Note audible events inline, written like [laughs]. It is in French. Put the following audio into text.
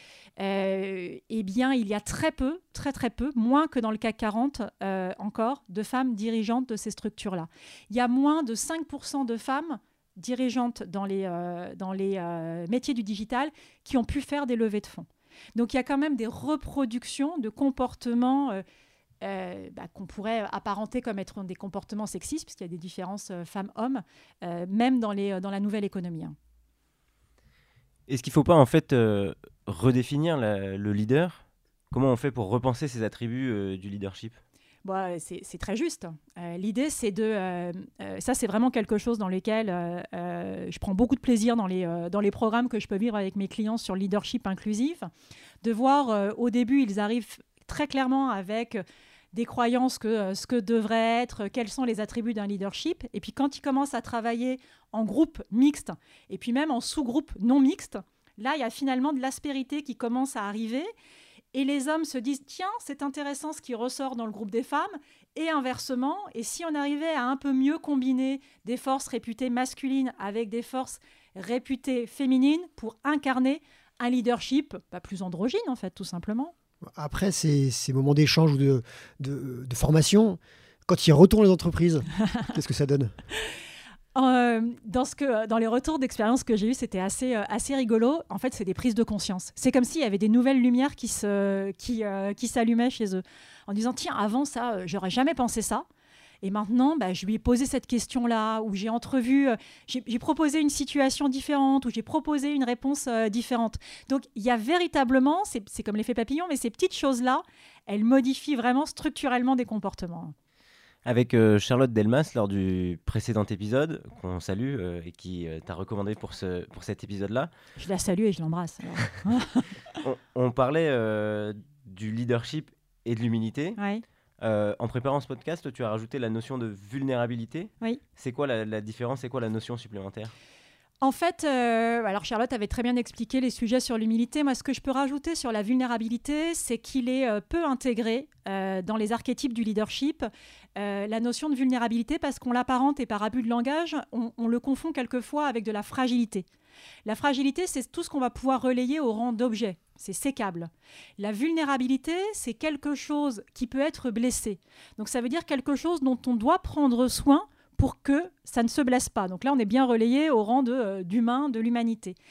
eh bien, il y a très peu, très très peu, moins que dans le CAC 40 encore, de femmes dirigeantes de ces structures-là. Il y a moins de 5% de femmes dirigeantes dans les, dans les métiers du digital qui ont pu faire des levées de fonds. Donc il y a quand même des reproductions de comportements euh, euh, bah, qu'on pourrait apparenter comme être des comportements sexistes, puisqu'il y a des différences euh, femmes-hommes, même dans, les, dans la nouvelle économie. Hein. Est-ce qu'il ne faut pas en fait redéfinir le leader? Comment on fait pour repenser ces attributs du leadership? Bah, c'est très juste. Euh, l'idée, c'est de... Euh, ça, c'est vraiment quelque chose dans lequel je prends beaucoup de plaisir dans les, dans les programmes que je peux vivre avec mes clients sur leadership inclusif, de voir au début, ils arrivent très clairement avec des croyances que ce que devrait être, quels sont les attributs d'un leadership. Et puis quand ils commencent à travailler en groupe mixte, et puis même en sous-groupe non mixte, là, il y a finalement de l'aspérité qui commence à arriver. Et les hommes se disent, tiens, c'est intéressant ce qui ressort dans le groupe des femmes, et inversement, et si on arrivait à un peu mieux combiner des forces réputées masculines avec des forces réputées féminines pour incarner un leadership pas plus androgyne, en fait, tout simplement. Après ces, ces moments d'échange ou de, de, de formation, quand ils retournent les entreprises, [laughs] qu'est-ce que ça donne? Euh, dans, les retours d'expérience que j'ai eu, c'était assez, euh, assez rigolo. En fait, c'est des prises de conscience. C'est comme s'il y avait des nouvelles lumières qui, euh, s'allumaient chez eux. En disant, tiens, avant ça, j'aurais jamais pensé ça. Et maintenant, bah, je lui ai posé cette question-là, où j'ai entrevu, j'ai, proposé une situation différente, où j'ai proposé une réponse différente. Donc, il y a véritablement, c'est comme l'effet papillon, mais ces petites choses-là, elles modifient vraiment structurellement des comportements avec euh, Charlotte Delmas lors du précédent épisode, qu'on salue euh, et qui euh, t'a recommandé pour, ce, pour cet épisode-là. Je la salue et je l'embrasse. [laughs] on, parlait du leadership et de l'humilité. en préparant ce podcast, tu as rajouté la notion de vulnérabilité. Oui. C'est quoi la, la différence C'est quoi la notion supplémentaire? En fait, euh, alors Charlotte avait très bien expliqué les sujets sur l'humilité. Moi, ce que je peux rajouter sur la vulnérabilité, c'est qu'il est, euh, peu intégré euh, dans les archétypes du leadership. la notion de vulnérabilité, parce qu'on l'apparente et par abus de langage, on, le confond quelquefois avec de la fragilité. La fragilité, c'est tout ce qu'on va pouvoir relayer au rang d'objet. C'est sécable. La vulnérabilité, c'est quelque chose qui peut être blessé. Donc ça veut dire quelque chose dont on doit prendre soin pour que ça ne se blesse pas. Donc là, on est bien relayé au rang euh, d'humain, de, l'humanité.